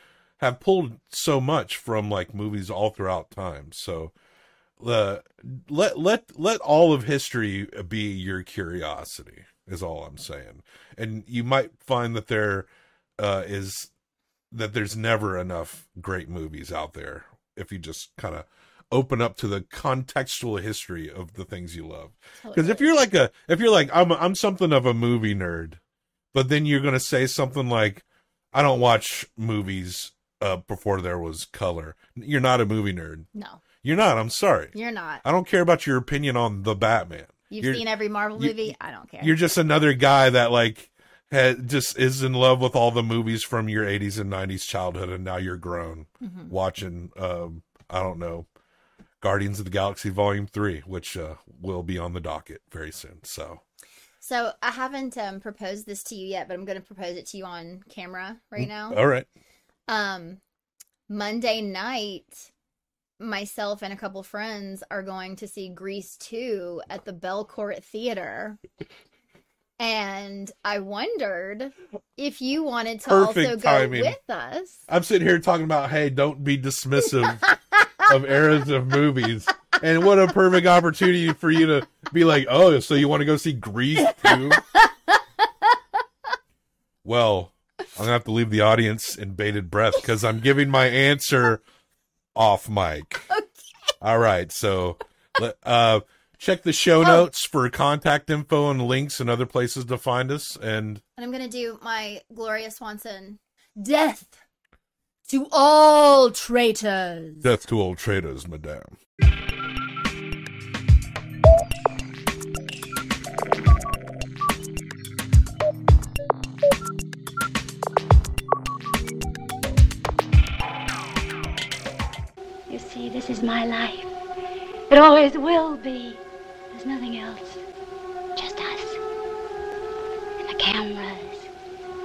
have pulled so much from like movies all throughout time. So uh, let let let all of history be your curiosity is all I'm saying. And you might find that there uh, is that there's never enough great movies out there if you just kind of open up to the contextual history of the things you love. Because if you're like a if you're like I'm I'm something of a movie nerd, but then you're gonna say something like I don't watch movies uh, before there was color. You're not a movie nerd. No, You're not. I'm sorry. you're not. I don't care about your opinion on the Batman. You've Uh, You're- seen every Marvel you- movie. I don't care. You're just another guy that like ha just is in love with all the movies from your 80s and 90s childhood, and now you're grown watching. Um, I don't know, Guardians of the Galaxy Volume Three, which uh, will be on the docket very soon. So So I haven't um, proposed this to you yet, but I'm going to propose it to you on camera Mm, right now. all right, Um, Monday night, myself and a couple friends are going to see Grease 2 at the Belcourt Theater. And I wondered if you wanted to also Perfect go timing. with us. I'm sitting here talking about hey, don't be dismissive of eras of movies. And what a perfect opportunity for you to be like, oh, so you want to go see Grease too? well, I'm gonna have to leave the audience in bated breath because I'm giving my answer off mic. All right, so let- uh, check the show notes for contact info and links and other places to find us. And And I'm going to do my Gloria Swanson death to all traitors. death to old traitors, madame. You see, this is my life. It always will be. There's nothing else. Just us. And the cameras.